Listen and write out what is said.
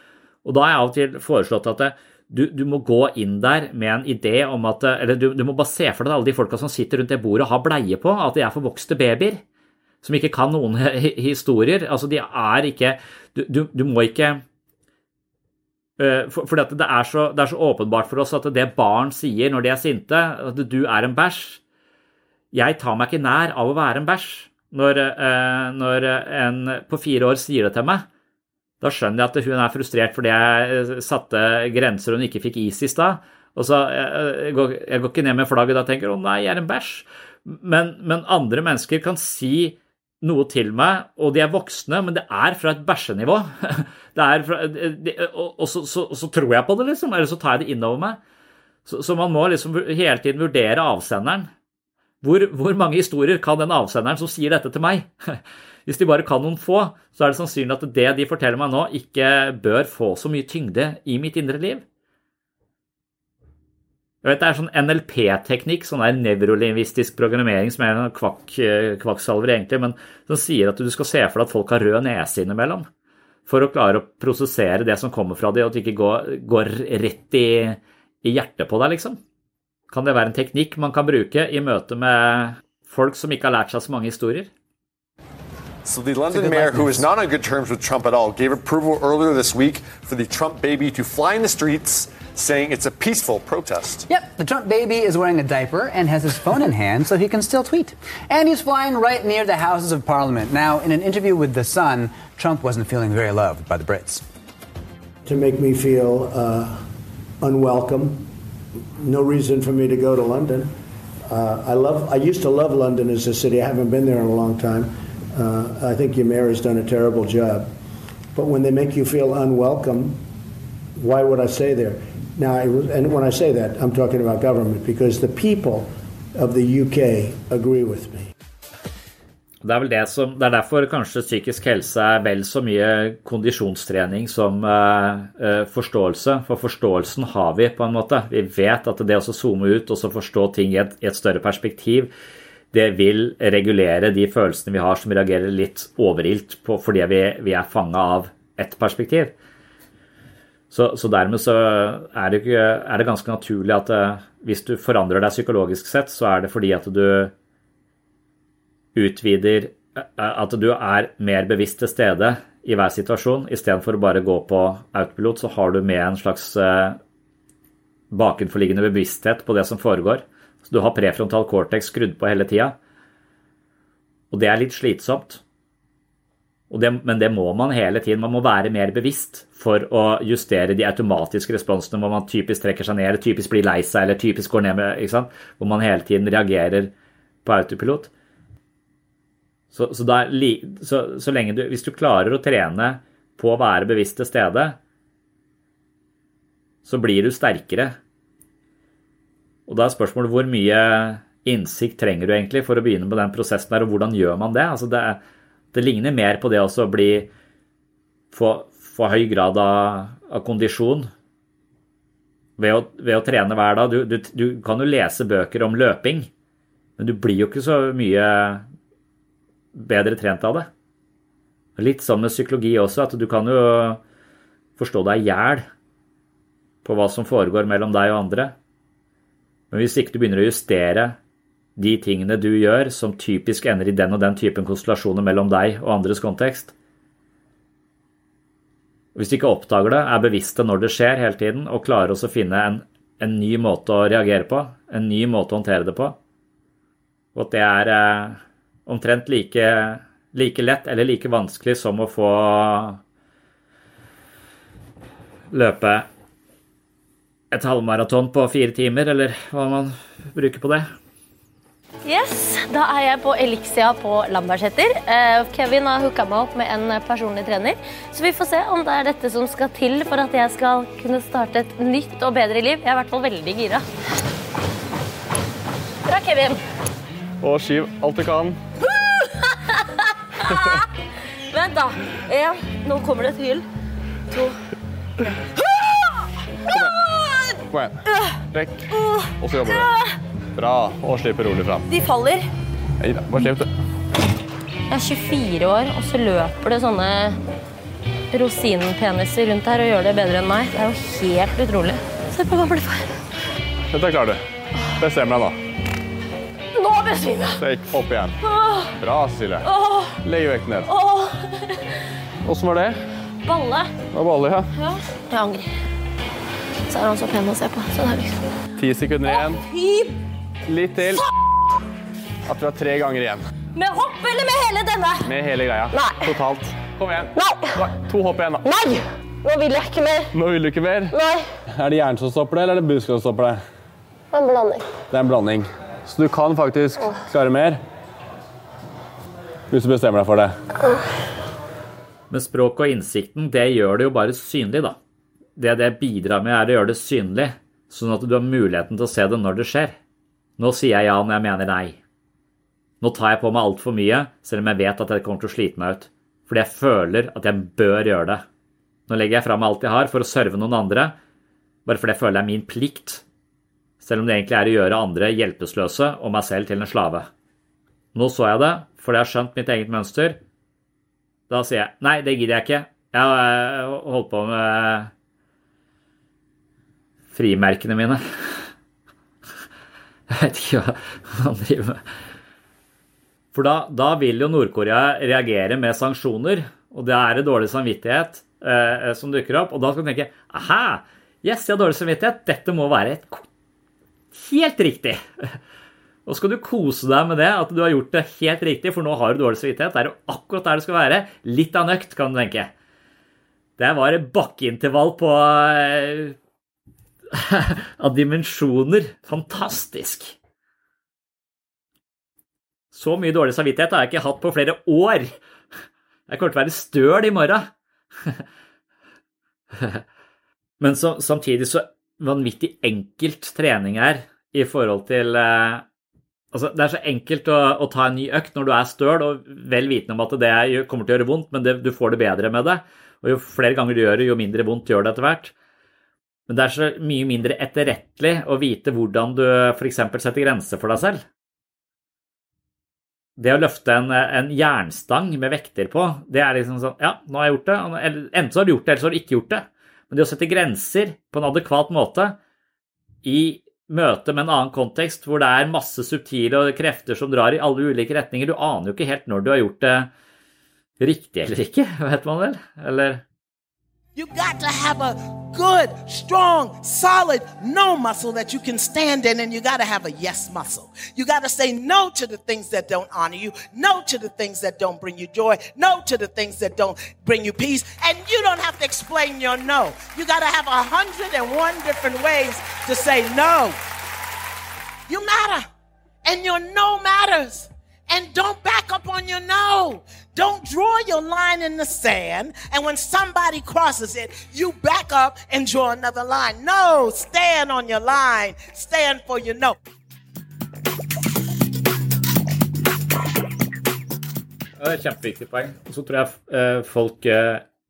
Og da har jeg av og til foreslått at du, du må gå inn der med en idé om at Eller du, du må bare se for deg alle de folka som sitter rundt det bordet og har bleie på, at de er forvokste babyer. Som ikke kan noen historier. Altså, de er ikke du, du må ikke Eh, For, fordi det er, så, det er så åpenbart for oss at det barn sier når de er sinte, at du er en bæsj Jeg tar meg ikke nær av å være en bæsj. Når, eh, når en på fire år sier det til meg, da skjønner jeg at hun er frustrert fordi jeg satte grenser hun ikke fikk is i stad. Og så eh, jeg går, jeg går ikke ned med flagget da og tenker 'å nei, jeg er en bæsj'. Men, men andre mennesker kan si noe til meg, og de er voksne, men det er fra et bæsjenivå. Og, så, så, så tror jeg på det, liksom, eller så tar jeg det innover meg. Så, så man må liksom hele tiden vurdere avsenderen. Hvor, hvor mange historier kan den avsenderen som sier dette til meg? Hvis de bare kan noen få, så er det sannsynlig at det de forteller meg nå, ikke bør få så mye tyngde i mitt indre liv. Jeg vet, Det er sånn NLP-teknikk, sånn der nevrolinvistisk programmering, som er en kvakk, kvakksalver, egentlig, men som sier at du skal se for deg at folk har rød nese innimellom. For å klare å prosessere det som kommer fra dem, og at det ikke går, går rett i, i hjertet på deg, liksom. Kan det være en teknikk man kan bruke i møte med folk som ikke har lært seg så mange historier? So the London mayor, who is not on good terms with Trump at all, gave approval earlier this week for the Trump baby to fly in the streets, saying it's a peaceful protest. Yep, the Trump baby is wearing a diaper and has his phone in hand so he can still tweet. And he's flying right near the Houses of Parliament. Now, in an interview with The Sun, Trump wasn't feeling very loved by the Brits. to make me feel uh, unwelcome. No reason for me to go to London. Uh, I love. I used to love London as a city. I haven't been there in a long time. Uh, I think your mayor has done a terrible job. But when they make you feel unwelcome, why would I stay there? Now, I, and when I say that, I'm talking about government because the people of the UK agree with me. Det er vel det som, det er derfor kanskje psykisk helse er vel så mye kondisjonstrening som eh, forståelse. For forståelsen har vi, på en måte. Vi vet at det å zoome ut og forstå ting i et, i et større perspektiv, det vil regulere de følelsene vi har som reagerer litt overilt på fordi vi, vi er fanga av ett perspektiv. Så, så, dermed så er det, er det ganske naturlig at eh, hvis du forandrer deg psykologisk sett, så er det fordi at du utvider eh, At du er mer bevisst til stede i hver situasjon. Istedenfor å bare gå på autopilot, så har du med en slags eh, bakenforliggende bevissthet på det som foregår. Så du har prefrontal cortex skrudd på hele tida. Og det er litt slitsomt. Det, men det må man hele tiden. Man må være mer bevisst for å justere de automatiske responsene hvor man typisk trekker seg ned, eller typisk blir lei seg, eller typisk går ned med ikke sant? Hvor man hele tiden reagerer på autopilot. Så, så, da, så, så lenge du Hvis du klarer å trene på å være bevisst til stede, så blir du sterkere. Og da er spørsmålet hvor mye innsikt trenger du egentlig for å begynne med den prosessen der, og hvordan gjør man det? Altså det, det ligner mer på det å bli få, få, høy grad av, av kondisjon ved å, ved å, trene hver dag. Du, du, du, kan jo lese bøker om løping, men du blir jo ikke så mye bedre trent av det. Litt sånn med psykologi også, at du kan jo forstå deg i hjel på hva som foregår mellom deg og andre. Men hvis ikke du begynner å justere de tingene du gjør som typisk ender i den og den typen konstellasjoner mellom deg og andres kontekst Hvis du ikke oppdager det, er bevisste når det skjer hele tiden, og klarer også å finne en, en, ny måte å reagere på, en ny måte å håndtere det på, og at det er eh, omtrent like, like lett eller like vanskelig som å få løpe et halvmaraton på fire timer, eller hva man bruker på det. Yes, Da er jeg på Elixia på Lambertseter. Eh, Kevin har hooka meg opp med en personlig trener. Så vi får se om det er dette som skal til for at jeg skal kunne starte et nytt og bedre liv. Jeg er i hvert fall veldig gira. Bra, Kevin. Og skyv alt du kan. Vent, da. En. Nå kommer det et hyl. To. Tre. Kom igjen. Rekk. Og så jobber du. Bra. Og slipper rolig fram. De faller. Nei da, bare slipp det. Jeg er 24 år, og så løper det sånne rosinpeniser rundt her og gjør det bedre enn meg. Det er jo helt utrolig. Se på gamlefar. Dette klarer du. Bestem deg nå. Nå besvimer jeg. Stek opp igjen. Bra, Silje. Legg vekten ned. Åssen var det? Balle. Det var balle, ja. ja. Jeg angrer. Så er han så pen å se på. Så det er liksom... Ti sekunder igjen. Fy Litt til. At vi har tre ganger igjen. Med hopp eller med hele denne? Med hele greia. Nei. Totalt. Kom igjen. Nei. To hopp igjen, da. Nei! Nå vil jeg ikke mer. Nå vil du ikke mer? Nei. Er det hjernen som stopper det, eller er det busken som stopper det? En blanding. Det er en blanding. Så du kan faktisk klare mer hvis du bestemmer deg for det. Men språk og innsikten, det gjør det jo bare synlig, da det det bidrar med, er å gjøre det synlig, sånn at du har muligheten til å se det når det skjer. Nå sier jeg ja når jeg mener nei. Nå tar jeg på meg altfor mye, selv om jeg vet at jeg kommer til å slite meg ut. Fordi jeg føler at jeg bør gjøre det. Nå legger jeg fra meg alt jeg har for å serve noen andre, bare fordi jeg føler det er min plikt. Selv om det egentlig er å gjøre andre hjelpeløse og meg selv til en slave. Nå så jeg det, fordi jeg har skjønt mitt eget mønster. Da sier jeg nei, det gidder jeg ikke. Jeg har holdt på med frimerkene mine. Jeg vet ikke hva han driver med. For da, da vil jo Nord-Korea reagere med sanksjoner, og det er en dårlig samvittighet eh, som dukker opp. Og da skal du tenke aha, yes, jeg har dårlig samvittighet, dette må være et helt riktig. Og skal du kose deg med det, at du har gjort det helt riktig, for nå har du dårlig samvittighet, det er jo akkurat der det skal være. Litt av nøkt, kan du tenke. Det var bakkeintervall på eh, av dimensjoner. Fantastisk. Så mye dårlig samvittighet har jeg ikke hatt på flere år. Jeg kommer til å være støl i morgen. Men så, samtidig så vanvittig enkelt trening er i forhold til eh, Altså, det er så enkelt å, å, ta en ny økt når du er støl og vel vitende om at det kommer til å gjøre vondt, men det, du får det bedre med det. Og jo flere ganger du gjør det, jo mindre vondt gjør det etter hvert. Men det er så mye mindre etterrettelig å vite hvordan du f.eks. setter grenser for deg selv. det å løfte en, en jernstang med vekter på, det er liksom sånn Ja, nå har jeg gjort det. Enten så har du gjort det, eller så har du ikke gjort det. Men det å sette grenser på en adekvat måte i møte med en annen kontekst hvor det er masse subtile krefter som drar i alle ulike retninger Du aner jo ikke helt når du har gjort det riktig eller ikke, vet man vel? Eller You got to have a good, strong, solid no muscle that you can stand in, and you got to have a yes muscle. You got to say no to the things that don't honor you, no to the things that don't bring you joy, no to the things that don't bring you peace, and you don't have to explain your no. You got to have a hundred and one different ways to say no. You matter, and your no matters. And don't back up on your no. Don't draw your line in the sand. And when somebody crosses it, you back up and draw another line. No, stand on your line. Stand for your no. Det er et kjempeviktig poeng. Og så tror jeg eh, folk eh,